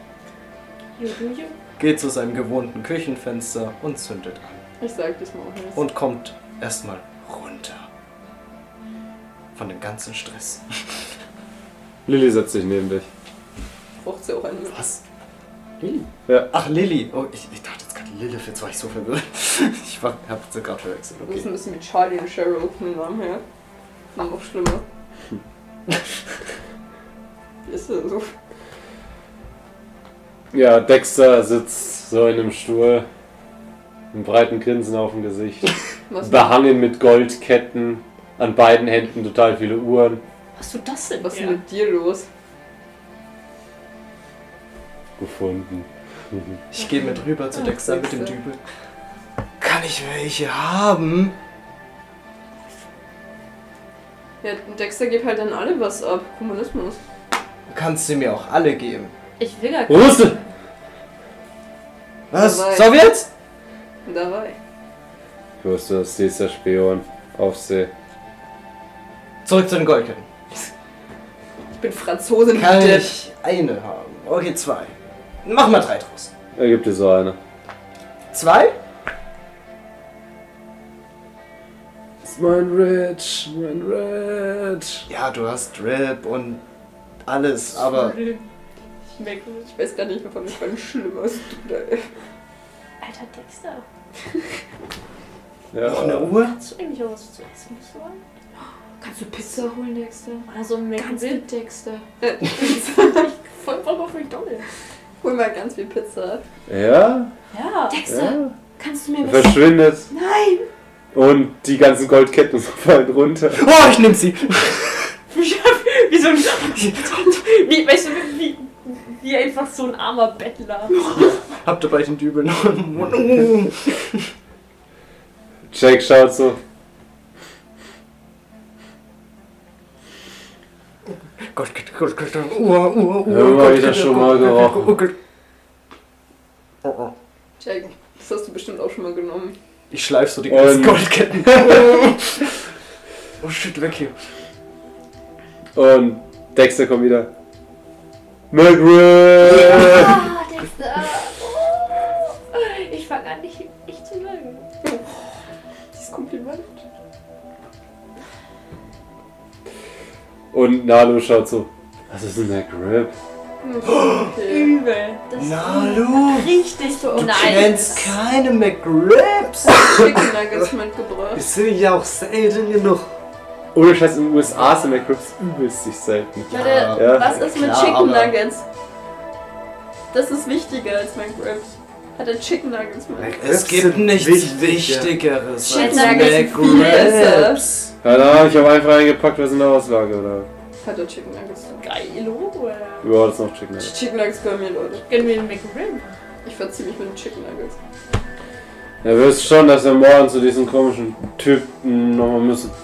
You do you? Geht zu seinem gewohnten Küchenfenster und zündet an. Ich sag das mal auch nicht. Und kommt erstmal runter. Von dem ganzen Stress. Lilly setzt sich neben dich. braucht sie auch einen. Was? Lilly? Ja. Ach, Lilly. Oh, ich, ich dachte jetzt gerade Lilith, jetzt war ich so verwirrt. Ich war- hab sie gerade verwechselt. Das ist Okay. ein bisschen mit Charlie und Cheryl von den Namen her. Noch Hm. schlimmer. ist ja so. Ja, Dexter sitzt so in einem Stuhl, einen breiten Grinsen auf dem Gesicht, Was, behangen mit Goldketten, an beiden Händen total viele Uhren. Was du das denn? was ist ja. mit dir los? Gefunden. Ich gehe mit rüber zu Ach, Dexter mit dem Dexter. Dübel. Kann ich welche haben? Ja, Dexter gibt halt an alle was ab. Kommunismus. Du kannst sie mir auch alle geben. Ich will gar Russe! Was? Dabei. Sowjets? Dabei. Ich wusste, dass dieser Spion auf See. Zurück zu den Goldketten. Ich bin Franzosin. Kann Depp. ich eine haben? Okay, zwei. Mach mal drei draus. Er gibt dir so eine. Zwei? It's mein Rich, mein Rich. Ja, du hast Rip und alles, aber Ich merke es. Ich weiß gar nicht, wovon ich beim Schlimmersten da Alter Dexter, Ja. noch eine Uhr? hast du eigentlich auch was zu essen? Bist du mal? Kannst du Pizza holen, Dexter? Also ein Ganz McDonald's. viel Dexter. Voll Bock auf McDonald's. Hol mal ganz viel Pizza. Ja? Ja. ja. Kannst du mir Er verschwindet. Nein! Und die ganzen Goldketten fallen runter. Oh, ich nehm sie! Wie so ein. Wie, weißt du, wie, wie einfach so ein armer Bettler. Habt ihr bei den Dübel noch einen Mund? Jake schaut so. Goldkette, Goldkette, Uhr, Uhr, Uhr. Irgendwann hab ich Goldkette, das schon mal Goldkette, gerochen. Goldkette. Oh, oh. Jack, das hast du bestimmt auch schon mal genommen. Ich schleif so die ganzen Und- Goldketten. oh shit, weg hier. Und Dexter kommt wieder. Magritte! Ah, Dexter. Oh. Ich fange an, dich, dich zu mögen. Dieses Kompliment. Und Nalo schaut so. Was ist denn der Grip? Hm, Okay. Übel. Das Nalu! Richtig so. Du kennst keine McRibs! Chicken Nuggets mitgebracht. Das sind ja auch selten genug. Ohne Scheiß, in den USA sind McRibs übelst sich selten. Leute, Ja. was ist mit klar, Chicken aber- Nuggets? Das ist wichtiger als McRibs. Hat er Chicken Nuggets mit? Es gibt nichts Wichtigeres Chicken als Nuggets sind viel McRibs. Keine Ahnung, ich habe einfach eingepackt, was in der Auslage oder. Hat er Chicken Nuggets mit? Geil, oder? Ja, das ist noch Chicken. Nugget. Chicken Nuggets bei mir, Leute. Gönnen wir einen McRib. Ich verzieh mich mit den Chicken Nuggets. Er wisst schon, dass er morgen zu diesem komischen Typen nochmal müssen.